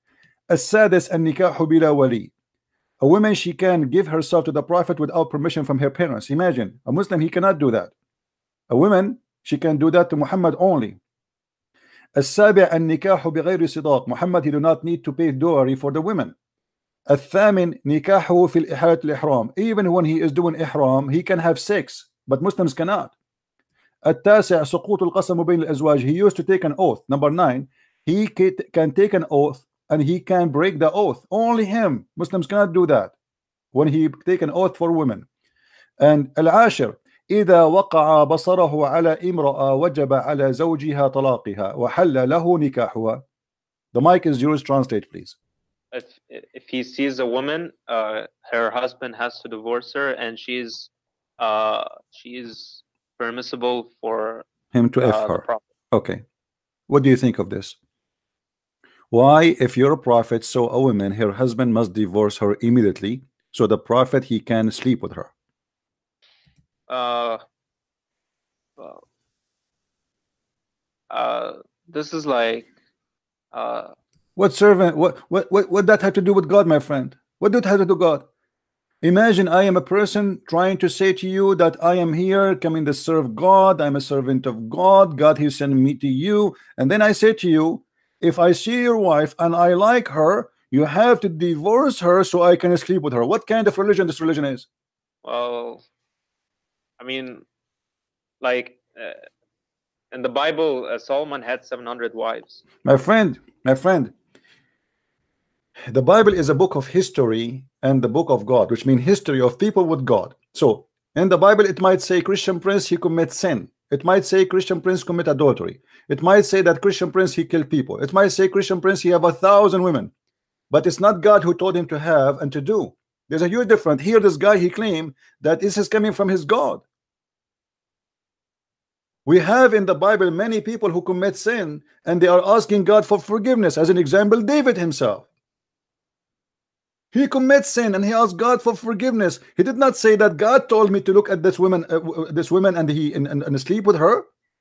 السادس النكاح بلا wali a woman she can give herself to the prophet without permission from her parents. Imagine a Muslim he cannot do that. A woman she can do that to Muhammad only. السابع النكاح بغير صداق Muhammad he do not need to pay dowry for the women الثامن نكاحه في الإحالة الإحرام even when he is doing ihram, he can have sex but Muslims cannot. التاسع سقوط القسم بين الأزواج he used to take an oath. Number nine he can take an oath and he can break the oath. Only him. Muslims cannot do that when he take an oath for women. And al-ashir, إذا وقع بصره على امرأة وجب على زوجها طلاقها وحل له نكاحها. The mic is yours. Translate, please. If, if he sees a woman, uh, her husband has to divorce her, and she's uh, she's permissible for him to uh, f her. Okay. What do you think of this? Why, if you're a prophet, saw a woman, her husband must divorce her immediately, so the prophet he can sleep with her. Uh, well, uh, this is like uh, What servant? What what what what that have to do with God, my friend? What did it have to do with God? Imagine I am a person trying to say to you that I am here coming to serve God. I'm a servant of God. God, He sent me to you. And then I say to you, if I see your wife and I like her, you have to divorce her so I can sleep with her. What kind of religion this religion is? well, I mean, like uh, in the Bible, uh, Solomon had seven hundred wives. My friend, my friend, the Bible is a book of history and the book of God, which means history of people with God. So in the Bible, it might say Christian prince he commits sin. It might say Christian prince commit adultery. It might say that Christian prince he killed people. It might say Christian prince he have a thousand women. But it's not God who told him to have and to do. There's a huge difference. Here, this guy he claimed that this is coming from his God. We have in the Bible many people who commit sin and they are asking God for forgiveness. As an example, David himself. He commits sin and he asks God for forgiveness. He did not say that God told me to look at this woman, uh, this woman, and he and, and, and sleep with her.